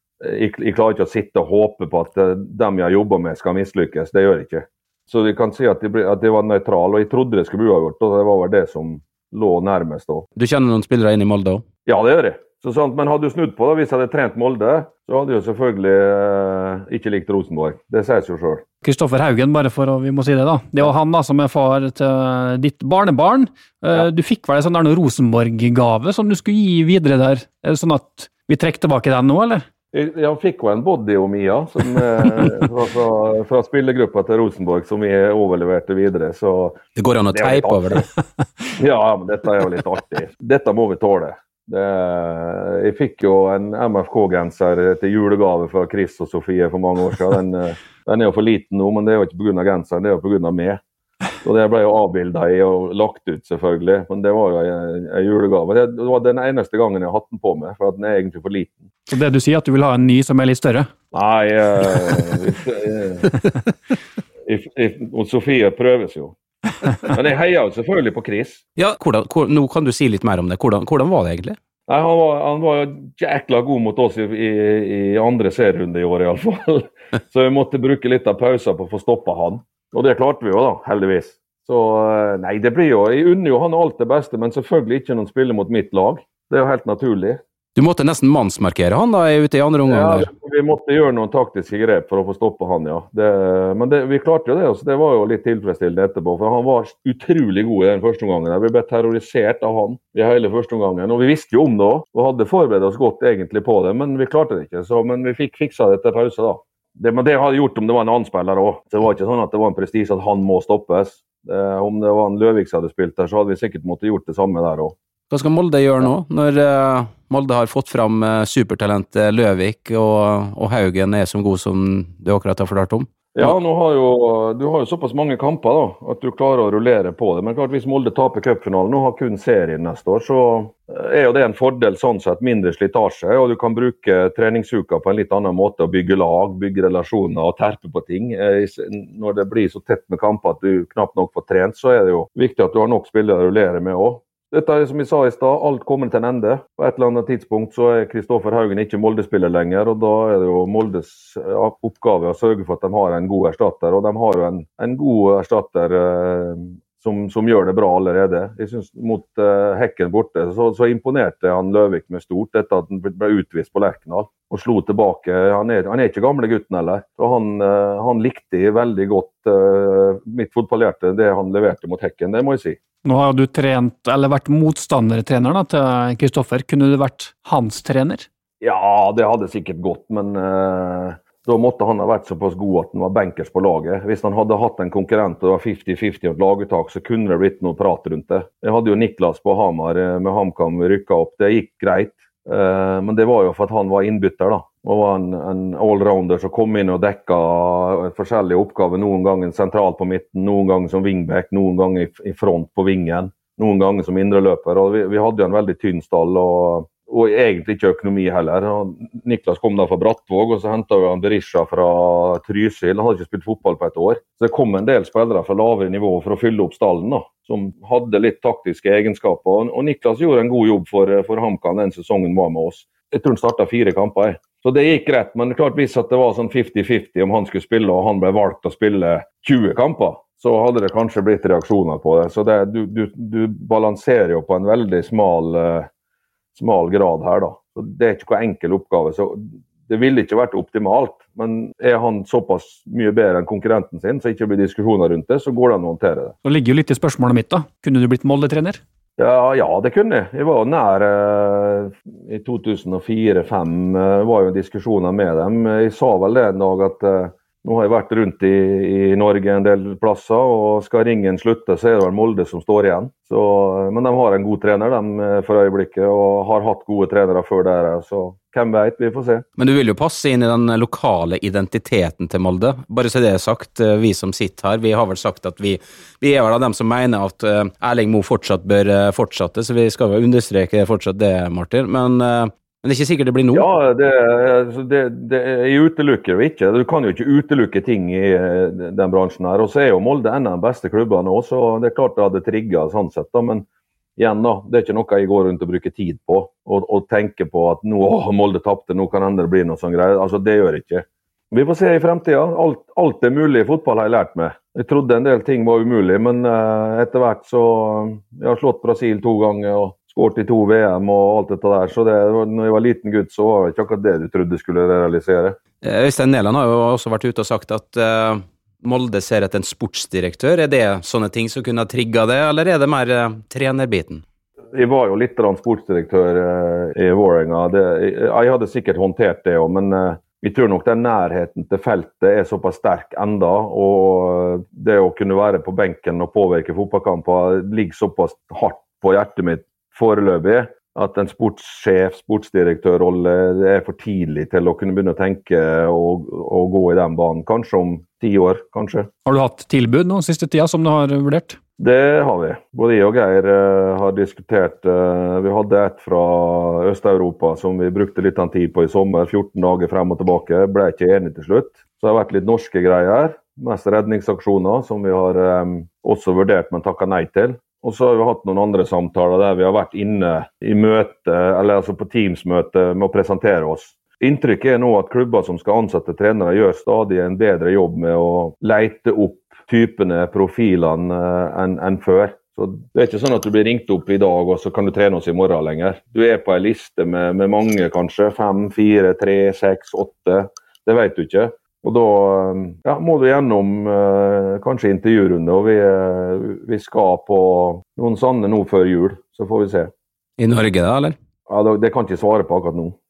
jeg, jeg klarer ikke å sitte og håpe på at eh, dem jeg jobber med skal mislykkes. Det gjør jeg ikke. Så vi kan si at jeg, at jeg var nøytral, og jeg trodde det skulle bli uavgjort, og det var vel det som lå nærmest da. Du kjenner noen spillere inn i Molde òg? Ja, det gjør jeg. Så sant, Men hadde du snudd på det, hvis jeg hadde trent Molde, så hadde jeg selvfølgelig eh, ikke likt Rosenborg. Det sier seg jo sjøl. Kristoffer Haugen, bare for å vi må si det, da. Det er jo han da som er far til ditt barnebarn. Eh, Ja. Du fikk vel en sånn Rosenborg-gave som du skulle gi videre der. Er sånn at vi trekker tilbake den nå, eller? Jeg, jeg fikk jo en body om Mia som, eh, fra, fra, fra spillergruppa til Rosenborg som vi overleverte videre. Så Det går an å teipe over det. ja, men dette er jo litt artig. Dette må vi tåle. Det, jeg fikk jo en MFK-genser til julegave fra Chris og Sofie for mange år siden. Den, eh, den er jo for liten nå, men det er jo ikke pga. genseren, det er jo pga. meg. Og det ble jo avbilda i og lagt ut, selvfølgelig. Men det var jo en, julegave. Det, var den eneste gangen jeg har hatt den på meg, for den er egentlig for liten. Så det du sier, at du vil ha en ny som er litt større? Nei eh, if, eh, if, og Sofie prøves jo. Men jeg heier jo selvfølgelig på Chris. Ja, hvordan, hvor, Nå kan du si litt mer om det. Hvordan, hvordan var det egentlig? Nei, han var, han var jækla god mot oss i, i, i andre serierunde i år, iallfall. Så vi måtte bruke litt av pauser på å få stoppa han. Og det klarte vi jo, da, heldigvis. Så eh, nei, det blir jo Jeg unner jo han alt det beste, men selvfølgelig ikke når han spiller mot mitt lag. Det er jo helt naturlig. Du måtte nesten mannsmarkere han da ute i andre omgang? Ja, vi måtte gjøre noen taktiske grep for å få stoppa han, ja. Det, men det, vi klarte jo det, så det var jo litt tilfredsstillende etterpå. For han var utrolig god i den første omgangen. Vi ble terrorisert av han i hele første omgangen. Og vi visste jo om det òg, og hadde forberedt oss godt egentlig på det, men vi klarte det ikke. Så, men vi fikk fiksa det etter pause, da. Det, men det hadde gjort om det var en annen spiller òg. Det var ikke sånn at det var en prestisje at han må stoppes. Det, om det var en Løvik som hadde spilt der, så hadde vi sikkert måttet gjort det samme der òg. Hva skal Molde gjøre nå, når eh, Molde har fått fram eh, supertalentet Løvik, og, og Haugen er som god som du akkurat har fortalt om? Ja, har jo, du har jo såpass mange kamper da, at du klarer å rullere på det. Men klart hvis Molde taper cupfinalen og har kun serien neste år, så er jo det en fordel sånn sett. Mindre slitasje, og du kan bruke treningsuka på en litt annen måte. og Bygge lag, bygge relasjoner og terpe på ting. Eh, Når det blir så tett med kamper at du knapt nok får trent, så er det jo viktig at du har nok spillere å rullere med òg. Dette er som jeg sa i stad, alt kommer til en ende. På et eller annet tidspunkt så er Kristoffer Haugen ikke Molde-spiller lenger, og da er det jo Moldes oppgave å sørge for at de har en god erstatter. Og de har jo en, en god erstatter eh, som, som, gjør det bra allerede. Jeg synes Mot uh, Hekken borte så, så, imponerte han Løvik med stort etter at han ble utvist på Lerkendal og slo tilbake. Han er, han er ikke gamle gutten heller. Så han, uh, han likte veldig godt uh, mitt fotballhjerte, det han leverte mot Hekken, det må jeg si. Nå har du trent, eller vært motstandertrener da, til Kristoffer. Kunne du vært hans trener? Ja, det hadde sikkert gått, men uh, da måtte han ha vært såpass god at han var bankers på laget. Hvis han hadde hatt en konkurrent og det var 50-50 og et laguttak, så kunne det blitt noe prat rundt det. Jeg hadde jo Niklas på Hamar eh, med HamKam rykka opp. Det gikk greit. Uh, men det var jo for at han var innbytter, da. Og var en, en allrounder som kom inn og dekka forskjellige oppgaver. Noen ganger sentralt på midten, noen ganger som wingback, noen ganger i, front på vingen. Noen ganger som indreløper. Vi, vi hadde jo en veldig tynn stall. og og egentlig ikke økonomi heller. Niklas kom da fra Brattvåg, og så henta vi Berisha fra Trysil. Han hadde ikke spilt fotball på et år. Så det kom en del spillere fra lavere nivå for å fylle opp stallen, da, som hadde litt taktiske egenskaper. Og Niklas gjorde en god jobb for, for HamKam den sesongen var med oss. Jeg tror han starta fire kamper. Så det gikk greit, men det klart hvis det var sånn 50-50 om han skulle spille og han ble valgt å spille 20 kamper, så hadde det kanskje blitt reaksjoner på det. Så det, du, du, du, balanserer jo på en veldig smal uh, smal grad her, da. Så Det er ikke noen enkel oppgave. så Det ville ikke vært optimalt, men er han såpass mye bedre enn konkurrenten sin, så ikke blir diskusjoner rundt det, så går det an å håndtere det. Det ligger jo litt i spørsmålet mitt, da. Kunne du blitt Molde-trener? Ja, ja, det kunne jeg. Jeg var nær eh, i 2004-2005. Eh, var jo diskusjoner med dem. Jeg sa vel det en dag at eh, nå har jeg vært rundt i, i, Norge en del plasser, og skal ringen slutte, så er det vel Molde som står igjen. Så, men de har en god trener de, for øyeblikket, og har hatt gode trenere før der. Så hvem vet, vi får se. Men du vil jo passe inn i den lokale identiteten til Molde. Bare så det er sagt, eh, vi som sitter her, vi har vel sagt at vi, vi er vel av dem som mener at Erling Moe fortsatt bør fortsette, så vi skal jo understreke fortsatt det, Martin. Men men det er ikke sikkert det blir nå? Ja, det, altså det, det, jeg utelukker jo ikke. Du kan jo ikke utelukke ting i eh, den bransjen. her. Og så er jo Molde en av de beste klubbene òg, så det er klart det hadde trigga sånn sett. da, Men igjen, da, det er ikke noe jeg går rundt og bruker tid på. Og, og tenker på at nå å, Molde tapte, nå kan det blir noe sånn greier. Altså, det gjør jeg ikke. Vi får se i fremtida. Alt, alt, er mulig i fotball, har jeg lært meg. Jeg trodde en del ting var umulig, men uh, etter hvert så Jeg har slått Brasil to ganger. og skåret i to VM og alt dette der. Så det, når jeg var liten gutt, så var det ikke akkurat det du trodde skulle realisere. Eh, Øystein Næland har jo også vært ute og sagt at uh, Molde ser etter en sportsdirektør. Er det sånne ting som kunne ha trigga det, eller er det mer uh, trenerbiten? Jeg var jo litt sportsdirektør i Vålerenga. Jeg, jeg hadde sikkert håndtert det òg, men vi tror nok den nærheten til feltet er såpass sterk enda, og det å kunne være på benken og påvirke fotballkamper ligger såpass hardt på hjertet mitt foreløpig at en sportssjef, sportsdirektørrolle, det er for tidlig til å kunne begynne å tenke og, og gå i den banen. Kanskje om ti år, kanskje. Har du hatt tilbud nå siste tida som du har vurdert? Det har vi. Både jeg og Geir uh, har diskutert. Uh, vi hadde et fra Øst-Europa som vi brukte litt av tid på i sommer. 14 dager frem og tilbake. Ble ikke enige til slutt. Så det har vært litt norske greier. Mest redningsaksjoner, som vi har um, også vurdert, men takka nei til. Og så har vi hatt noen andre samtaler der vi har vært inne i møte, eller altså på Teams-møte med å presentere oss. Inntrykket er nå at klubber som skal ansette trenere, gjør stadig en bedre jobb med å leite opp typene, profilene, eh, enn en før. Så Det er ikke sånn at du blir ringt opp i dag og så kan du trene oss i morgen lenger. Du er på ei liste med, med mange, kanskje. Fem, fire, tre, seks, åtte. Det vet du ikke. Og da eh, ja, må du gjennom eh, kanskje intervjurunde, og vi, eh, vi, skal på noen sanne nå før jul. Så får vi se. I Norge da, eller? Ja, Det, det kan jeg ikke svare på akkurat nå.